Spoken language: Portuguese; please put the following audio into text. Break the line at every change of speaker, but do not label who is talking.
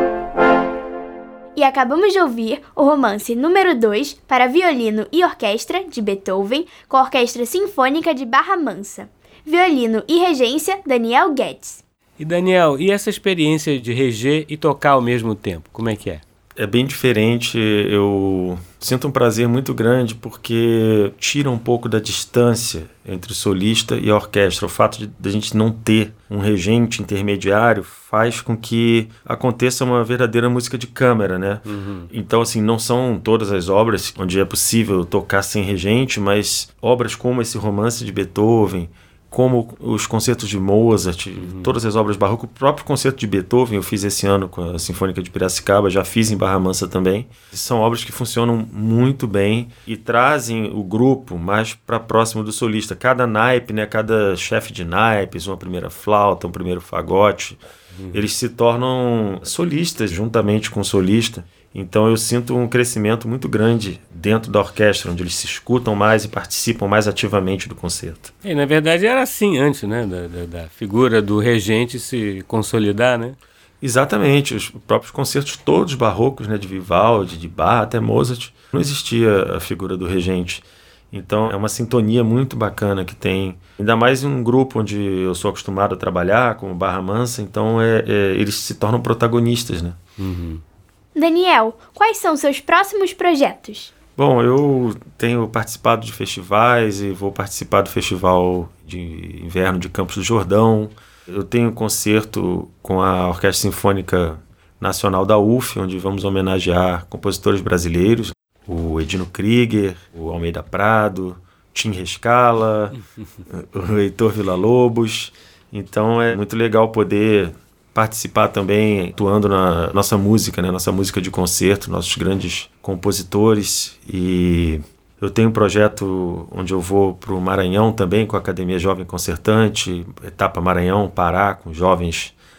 E acabamos de ouvir o romance número 2 para violino e orquestra de Beethoven com a Orquestra Sinfônica de Barra Mansa. Violino e regência Daniel Guedes.
E Daniel, e essa experiência de reger e tocar ao mesmo tempo, como é que é?
É bem diferente. Eu sinto um prazer muito grande porque tira um pouco da distância entre o solista e a orquestra. O fato de, de a gente não ter um regente intermediário faz com que aconteça uma verdadeira música de câmara, né? Uhum. Então, assim, não são todas as obras onde é possível tocar sem regente, mas obras como esse romance de Beethoven, como os concertos de Mozart, uhum. todas as obras barrocas, o próprio concerto de Beethoven eu fiz esse ano com a Sinfônica de Piracicaba, já fiz em Barra Mansa também. São obras que funcionam muito bem e trazem o grupo mais para próximo do solista. Cada naipe, né, cada chefe de naipes, uma primeira flauta, um primeiro fagote, uhum. eles se tornam solistas juntamente com o solista. Então eu sinto um crescimento muito grande dentro da orquestra, onde eles se escutam mais e participam mais ativamente do concerto.
E, na verdade era assim antes, né? Da, da, da, figura do regente se consolidar, né?
Exatamente, os próprios concertos todos barrocos, né? De Vivaldi, de Bach, até Mozart, não existia a figura do regente. Então é uma sintonia muito bacana que tem, ainda mais em um grupo onde eu sou acostumado a trabalhar, como Barra Mansa, então é, é eles se tornam protagonistas, né? Uhum.
Daniel, quais são seus próximos projetos?
Bom, eu tenho participado de festivais e vou participar do Festival de Inverno de Campos do Jordão. Eu tenho um concerto com a Orquestra Sinfônica Nacional da UF, onde vamos homenagear compositores brasileiros, o Edino Krieger, o Almeida Prado, Tim Rescala, o Heitor Villa-Lobos. Então é muito legal poder participar também, atuando na nossa música, né? Nossa música de concerto, nossos grandes compositores. E eu tenho um projeto onde eu vou para o Maranhão também, com a Academia Jovem Concertante, etapa Maranhão, Pará, com jovens